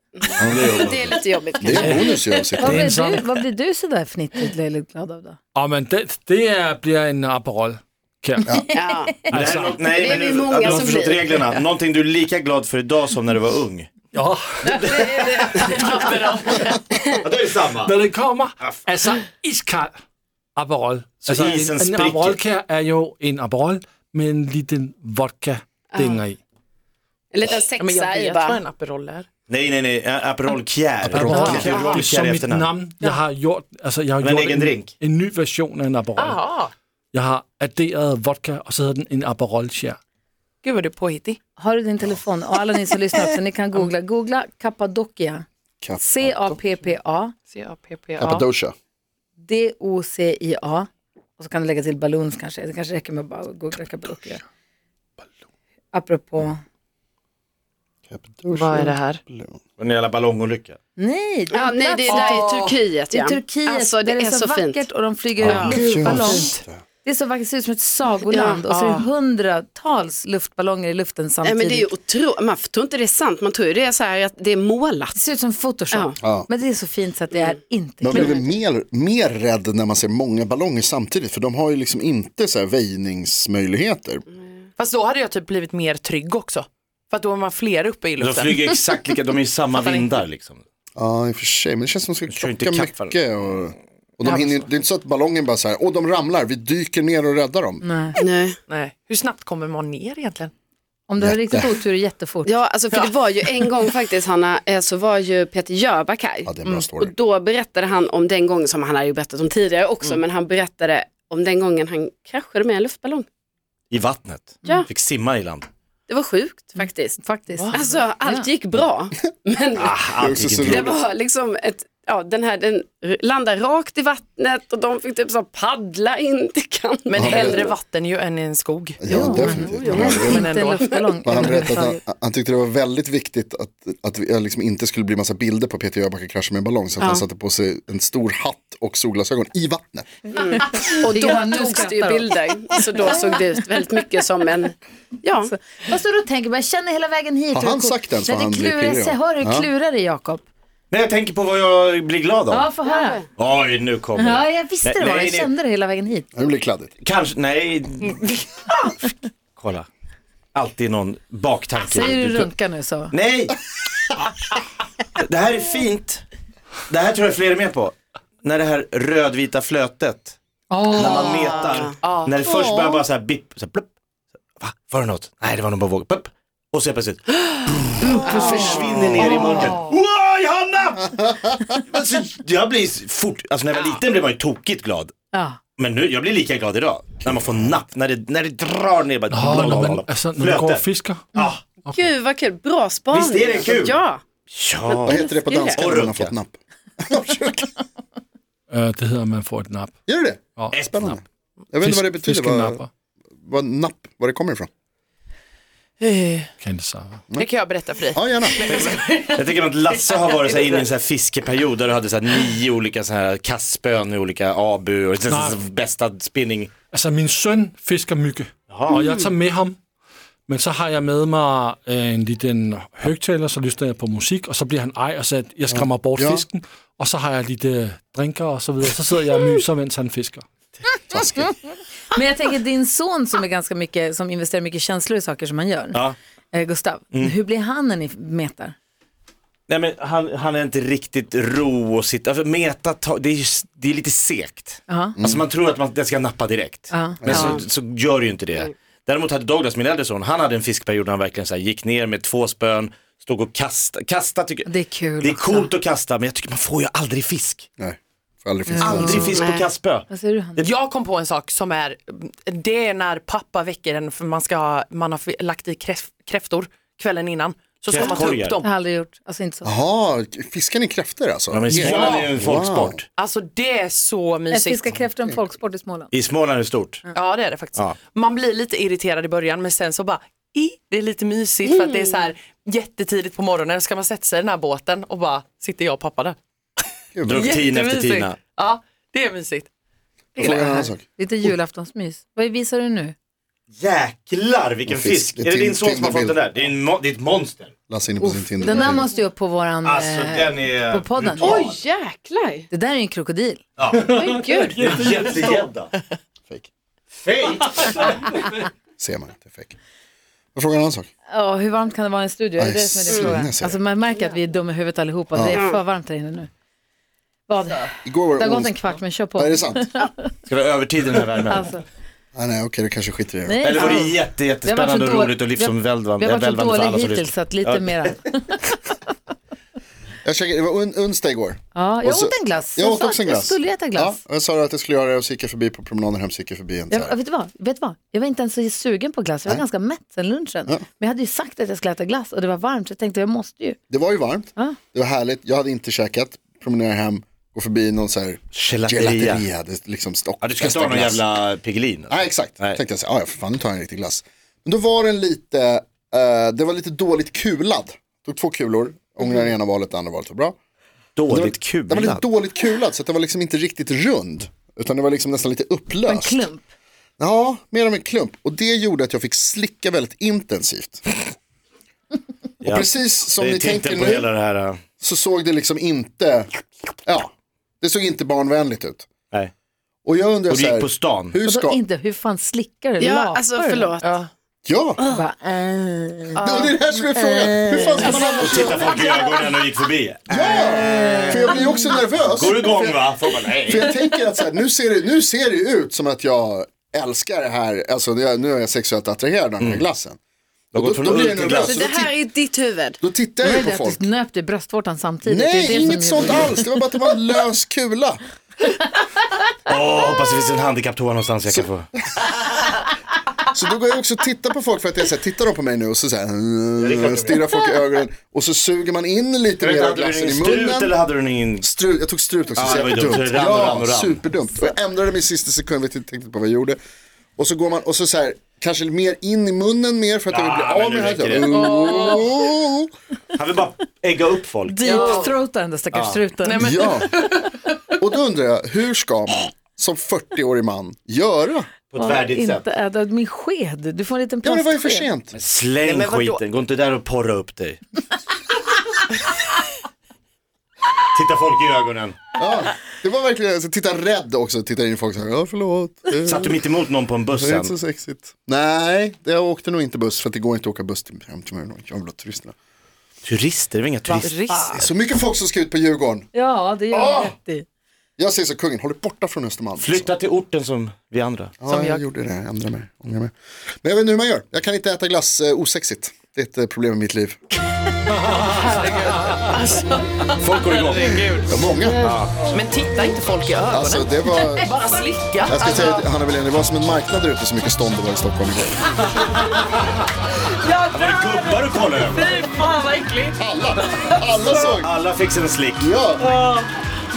Det är lite jobbigt. Det är en bonus ju att Vad sitta i. blir, Ensam. du, vad blir du sådär fnittrigt löjligt glad av då? Og men det, det er, bliver en Aperol. Kær. Ja. Altså, Nej, nej, Alltså, Det är men vi nu, många du har som förstått blir. reglerna. Någonting du är lika glad för idag som när du var ung. ja, Ja, det är samma. når det kommer, altså iskald Aperol. Altså, isen en, en sprikker. Aperolkær er jo en Aperol med en liten vodka dinger i. En liten Ja, men jag sexa i vet vad bara. en Aperol är. Nej, nej, nej. Ä- Aperol Kjær. Aperol Kjær. Kjær, Aperol som Kjær i mit efternamn. navn. Jeg har gjort, altså, jeg har Men gjort ikke en en, drink. Ah. en ny version af en Aperol. Jaha, Jeg har adderet vodka, og så hedder den en Aperol Share. Ah. Gud vad du är påhittig. Har du din telefon? Och alla ni som lyssnar också, ni kan googla. Googla Kappadokia. Kappa- C-A-P-P-A. C-A-P-P-A. Cappadocia. D-O-C-I-A. Och så kan du lägga till Balloons kanske. Det kanske räcker med att bara googla Kappadokia. Apropå, Cappadocia. Vad är det här? En jävla ballongolycka. nej, det är Ja, en nej, det är plats där i Turkiet. i Ja. Turkiet alltså, det, där är, så, vackert fint. och de flyger ut luftballong. Just det. Det är så vackert, det ser ut som ett sagoland och så är det hundratals luftballonger i luften Nej, samtidigt. men det är ju otro... Man tror inte det är sant, man tror ju det är så här att det är målat. Det ser ut som Photoshop. Ja. Men det är så fint så att det är Mm. inte Man klokt. blir väl mer, mer rädd när man ser många ballonger samtidigt för de har ju liksom inte så här väjningsmöjligheter. Fast då hade jag typ blivit mer trygg också. För att då var man fler uppe i De luften. flyger exakt lika, de är i samma Fattar ni? vindar liksom. Ja, i och för sig, men det känns som de kör ska inte krocka kapp, va? mycket. Och, och de hinner, ju- det är inte så att ballongen bara så här, åh de ramlar, vi dyker ner och räddar dem. Nej. Nej. Hur snabbt kommer man ner egentligen? Om du har riktigt otur jättefort. Ja, alltså, för det var ju en gång faktiskt, Hanna, eh, så var ju Peter Jöback här. Mm. Ja, det är en bra story. Och då berättade han om den gången, som han hade ju berättat om tidigare också, Mm. men han berättade om den gången han kraschade med en luftballong. I vattnet. Ja. Fick simma i land. Det var sjukt faktiskt. Faktiskt. Alltså, allt gick bra, men Ah, också så det det var liksom ett Ja, den här den r- landade rakt i vattnet och de fick typ så här paddla in till kanten. Men hellre vatten ju än i en skog. Ja, definitivt. Jo, Ja, det- inte en ändå. luftballong. Men han berättade överhuvudtaget. att han, han tyckte det var väldigt viktigt att, att jag liksom inte skulle bli massa bilder på Peter Jöback i kraschen med en ballong. Så att han satte på sig en stor hatt och solglasögon i vattnet. Och Det då gör han nu togs det ju skrattar de. bilder. Så då såg det ut väldigt mycket som en, ja, Vad står du och tänker? på? Jag känner hela vägen hit. Har han sagt den så Nej, han det blir klurar pirrig sig. av? Hör hur Ja. klurar det Jakob? Nej, jag tänker på vad jag blir glad av. Ja, få höra. Oj, nu kommer det. Ja, jag visste Nej, det var det. nej, Jag nej. kände det hela vägen hit. Det blir kladdigt. Kanske, nej. Kolla. Alltid någon baktanke. Säger du Dyker upp. runka nu så? Nej! Det här är fint. Det här tror jag fler är med på. När det här rödvita flötet, när Ah. man metar, när det först börjar bara så här bipp, så här plupp. Va, var det något? Nej, det var nog bara vågor. Plupp. Och så helt plötsligt oh. försvinner ner i mörkret. Ah. Wow, Johanna! Alltså, jag blir fort, alltså när jag var liten blev man ju tokigt glad. Ja. Men nu, jag blir lika glad idag. När man får napp, när det, när det drar ner bara. Ja, når man, alltså, altså, når man går og fisker. Ja. Gud vad kul, bra spaning. Visst är det kul? Ja, ja. Vad heter det på danska när man har Orka. fått napp? Øh, det hedder, at man får et nap. Gör det? Ja. Spännande. Jag vet inte vad det betyder, fiskenapper. vad, vad napp, var det kommer ifrån. Kan det så være. Eh, Det kan jag berätta för dig. Ja, gärna. Jag tänker mig att Lasse har varit så här inne i en så här fiskeperiod där du hade så här nio olika så här kastspön i olika abu och så här, så här, bästa spinning. Altså, min søn fisker mygge, og jeg tager med ham. Men så har jeg med mig øh, en liten højtaler, så lytter jeg på musik, og så bliver han ej og så at jeg skræmmer bort Ja. fisken. Og så har jeg lidt øh, drinker og så videre. Så sidder jeg og myser, mens han fisker. Taskigt. Men jag tänker din son som är ganska mycket, som investerar mycket känslor i saker som han gör. Ja. Mm. Eh, Gustav, hur blir han när ni metar? Nej men han, han är inte riktigt ro och sitta, alltså, meta, ta, det, är, ju- det är lite segt. Ja. Mm. Alltså man tror att man det ska nappa direkt. Ja. Mm. Men så, så gör det ju inte det. Däremot hade Douglas, min äldre son, han hade en fiskperiod när han verkligen så här, gick ner med två spön, stod och kastade. Kasta tycker Det är kul Det är också. coolt att kasta men jag tycker man får ju aldrig fisk. Nej, får aldrig Alltså. finns Mm. Aldrig fisk på Nej. kastspö. Vad säger du han? Jag kom på en sak som är, det är när pappa väcker en för man, ska, ha- man har f- lagt i kräf, kräftor kvällen innan. Så ska man ta Kräftkorgar. upp Jag dem. har aldrig gjort, alltså inte så. Jaha, fiskar ni kräftor alltså? Ja, men Småland är ju en folksport. Wow. Alltså det är så Att mysigt. fiska kräftor är en folksport i Småland. I Småland är det stort. Ja det är det faktiskt. Ja. Man blir lite irriterad i början men sen så bara i, det är lite mysigt för att det är så här jättetidigt på morgonen ska man sätta sig i den här båten och bara sitter jag och pappa där. Gud, Drog tin efter Jättemysigt. tina. Ja det är mysigt. jag frågar en annan sak. Lite julaftonsmys. Vad visar du nu? Jäklar vilken Och fisk! fisk. Är det Tin- din son som har fått Tinderbild. den där? Det är, en mo- det är ett monster. Eh, Lasse inne på sin Tinder. Den där måste ju upp på våran, Alltså eh, den är... på podden. brutal. oj jäklar. Det där är ju en krokodil. Oj, gud. Det är en jättegädda. Fake. Fake! Ser man inte, fake. Jag frågar en annan sak. Ja, hur varmt kan det vara i en studio? Är det Aj, det som är din fråga? sinnes är det. Alltså man märker att vi är dumma i huvudet allihopa. Det är för varmt här inne nu. Vad? Det Igår var har det gått en onsdag. kvart men kör på. Ja, är det sant? Ska vi ha övertid i den här värmen? Alltså, Ah, nej, okej, det kanske skiter i det. nej, Eller var det alltså, jätte, vi har varit så jättespännande och dåliga- roligt och vi har- livsomvälvande Vi har varit så välvande för alla dåliga som hittills lyssnar? så att lite Ja. mera. Jag käkade, det var un, onsdag igår. Ja, jag Och så- åt en glass. Jag åt sa- också en glass. Jag skulle äta glass. Ja, och jag sa att jag skulle göra det och så gick jag förbi på promenaden hem, så gick jag förbi en så Jag, här. vet, du vad? vet du vad? Jag var inte ens så sugen på glass, jag var ganska mätt sen lunchen. Men jag hade ju sagt att jag skulle äta glass och det var varmt så jag tänkte jag måste ju. Det var ju varmt, Ja. det var härligt, jag hade inte käkat, promenerar hem, går förbi någon så här Gelateria. gelateria, det är liksom stock, Ja, du ska inte ha någon glass. jävla Piggelin. Nej exakt, Nej. tänkte jag så här, "Ah, ja för fan nu tar jag en riktig glass. Men då var den lite, eh, det var lite dåligt kulad, tog två kulor, ångrar det ena valet, det andra valet var bra. Mm. Dåligt Den var lite kulad. dåligt kulad så att den var liksom inte riktigt rund, utan den var liksom nästan lite En upplöst. klump. Ja, mer om en klump. Och det gjorde att jag fick slicka väldigt intensivt. Ja. Precis som det är ni titeln tänker på nu hela det här. äh, så såg det liksom inte, ja, det såg inte barnvänligt ut. Nej. Och jag undrar Och så du gick här, på Alltså stan. hur Och då ska, inte, hur fan slickar du? Ja, Lapar alltså du? förlåt. Ah. ja, Bara, äh. det- och det är det här som är frågan. Hur fan ska man annars Titta folk i ögonen och gick förbi. göra? För jag blir ju också nervös. Går du igång va? Folk bara, För nej. jag tänker att så här, nu, ser det, nu ser det ju ut som att jag älskar det här, alltså det- nu är jag sexuellt attraherad av den Mm. här glassen. har Och gått då, från då blir jag ull till nervös, glass. Så och det då, här ti- är ditt huvud. då tittar Det jag var ju det på att folk. du nöp dig i bröstvårtan samtidigt. Nej, det är det som inget sånt alls. Det var bara att det var en lös kula. Åh, hoppas det finns en handikapptoa någonstans jag kan få. Så då går jag också och tittar på folk för att jag säger, tittar de på mig nu och så, så här, stirrar folk i ögonen och så suger man in lite mer av Hade du glassen ingen i strut eller munnen. hade du ingen... Strut, jag tog strut också, Ja, så det var ju jävla dumt. dumt. Det rann och rann och rann. superdumt. Och jag ändrade mig i sista sekund, vet inte tänkte på vad jag gjorde. Och så går man, och så, så här, kanske mer in i munnen mer för att jag vill Ja, bli av med men nu det räcker här. Oh! det. Åh. Han vill bara ägga upp folk. Deep-throatar den där stackars struten. Nej, men, Ja. Och då undrar jag, hur ska man som 40-årig man göra? På ett värdigt sätt. inte äta min sked. Du får en liten Ja, men det plastsked. var ju för sent. Släng Nej, men vadå? skiten, gå inte där och porra upp dig. Titta folk i ögonen. Ja, det var verkligen, alltså, titta rädd också, titta in i folk så här, ja förlåt. Eh, Satt du mitt emot någon på en buss Det är sen? inte så sexigt. Nej, jag åkte nog inte buss för att det går inte att åka buss till hem till mig, de jävla turisterna. Turister, det var inga turister. Det är så mycket folk som ska ut på Djurgården. Ja, det gör Ah! du rätt i. Jag säger så, kungen, håll dig borta från Östermalm. Flytta till orten som vi andra. ja, jag, gjorde det, jag ändrar mig, ångrar mig. Men jag vet inte hur man gör, jag kan inte äta glass eh, osexigt. Det är ett eh, problem i mitt liv. Folk går igång. Alltså. Ja, många. men titta inte folk i ögonen. Alltså det var... Bara slicka. Jag ska säga att Hanna Wilén, det var som en marknad där ute så mycket stånd det var i Stockholm igår. Var det gubbar du kollade över? Alla, alla såg. Alla fick sig en slick. Ja,